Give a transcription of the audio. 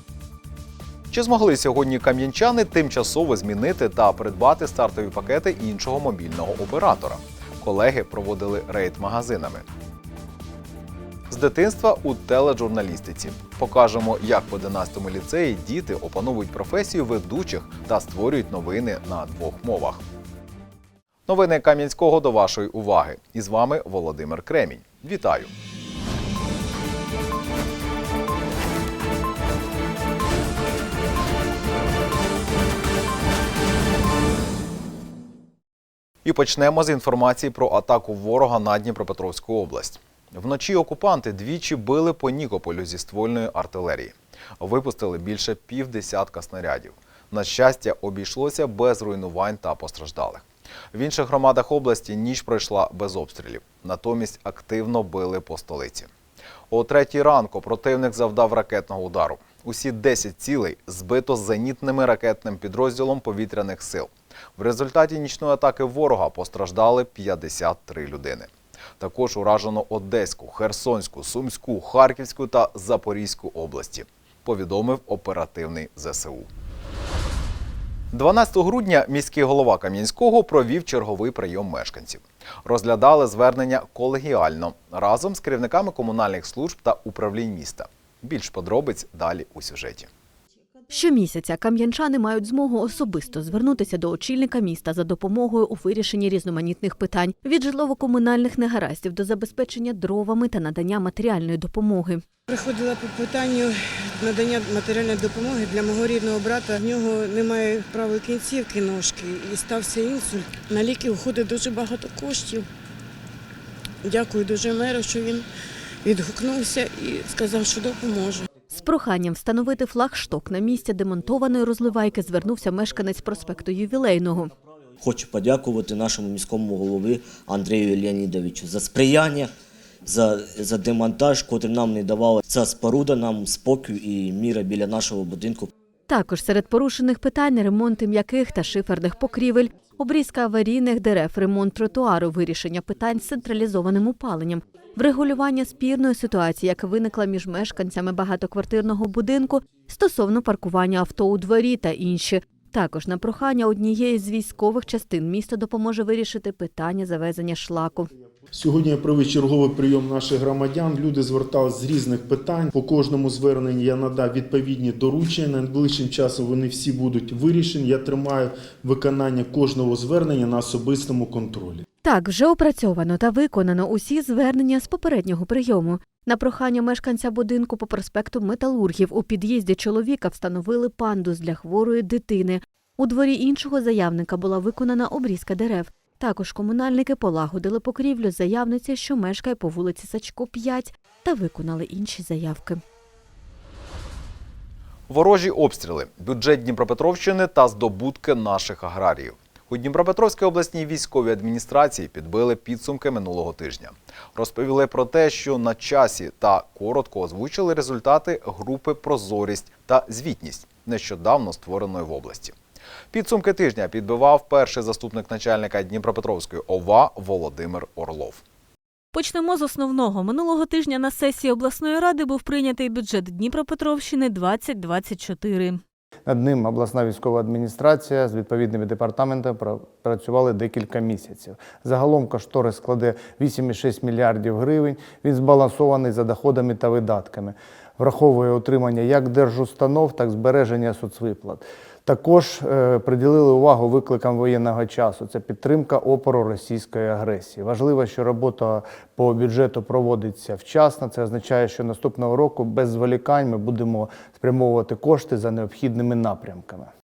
Чи змогли сьогодні кам'янчани тимчасово змінити та придбати стартові пакети іншого мобільного оператора? Колеги проводили рейд магазинами. З дитинства у тележурналістиці покажемо, як в 11 ліцеї діти опановують професію ведучих та створюють новини на двох мовах. Новини Кам'янського до вашої уваги. І з вами Володимир Кремінь. Вітаю! І почнемо з інформації про атаку ворога на Дніпропетровську область. Вночі окупанти двічі били по Нікополю зі ствольної артилерії. Випустили більше півдесятка снарядів. На щастя, обійшлося без руйнувань та постраждалих. В інших громадах області ніч пройшла без обстрілів. Натомість активно били по столиці. О третій ранку противник завдав ракетного удару. Усі 10 цілей збито зенітними ракетним підрозділом повітряних сил. В результаті нічної атаки ворога постраждали 53 людини. Також уражено Одеську, Херсонську, Сумську, Харківську та Запорізьку області, повідомив оперативний ЗСУ. 12 грудня міський голова Кам'янського провів черговий прийом мешканців. Розглядали звернення колегіально разом з керівниками комунальних служб та управлінь міста. Більш подробиць далі у сюжеті. Щомісяця кам'янчани мають змогу особисто звернутися до очільника міста за допомогою у вирішенні різноманітних питань від житлово-комунальних негараздів до забезпечення дровами та надання матеріальної допомоги. Приходила по питанню надання матеріальної допомоги для мого рідного брата. В нього немає правої кінцівки ножки і стався інсульт. На ліки входить дуже багато коштів. Дякую дуже меру, що він відгукнувся і сказав, що допоможе. З проханням встановити флагшток на місці демонтованої розливайки звернувся мешканець проспекту Ювілейного. Хочу подякувати нашому міському голові Андрію Леонідовичу за сприяння, за, за демонтаж, котрий нам не давала ця споруда, нам спокій і міра біля нашого будинку. Також серед порушених питань ремонти м'яких та шиферних покрівель, обрізка аварійних дерев, ремонт тротуару, вирішення питань з централізованим опаленням, врегулювання спірної ситуації, яка виникла між мешканцями багатоквартирного будинку стосовно паркування авто у дворі та інші. Також на прохання однієї з військових частин місто допоможе вирішити питання завезення шлаку. Сьогодні я провів черговий прийом наших громадян. Люди звертались з різних питань. По кожному зверненню я надав відповідні доручення. Найближчим часом вони всі будуть вирішені. Я тримаю виконання кожного звернення на особистому контролі. Так, вже опрацьовано та виконано усі звернення з попереднього прийому. На прохання мешканця будинку по проспекту Металургів у під'їзді чоловіка встановили пандус для хворої дитини. У дворі іншого заявника була виконана обрізка дерев. Також комунальники полагодили покрівлю заявниці, що мешкає по вулиці Сачко 5, та виконали інші заявки. Ворожі обстріли, бюджет Дніпропетровщини та здобутки наших аграріїв. У Дніпропетровській обласній військовій адміністрації підбили підсумки минулого тижня. Розповіли про те, що на часі та коротко озвучили результати групи Прозорість та звітність нещодавно створеної в області. Підсумки тижня підбивав перший заступник начальника Дніпропетровської ОВА Володимир Орлов. Почнемо з основного. Минулого тижня на сесії обласної ради був прийнятий бюджет Дніпропетровщини 2024. Над ним обласна військова адміністрація з відповідними департаментами працювали декілька місяців. Загалом кошторис складе 8,6 мільярдів гривень. Він збалансований за доходами та видатками, враховує утримання як держустанов, так і збереження соцвиплат. Також е, приділили увагу викликам воєнного часу. Це підтримка опору російської агресії. Важливо, що робота по бюджету проводиться вчасно. Це означає, що наступного року без зволікань ми будемо спрямовувати кошти за необхідними напрямками.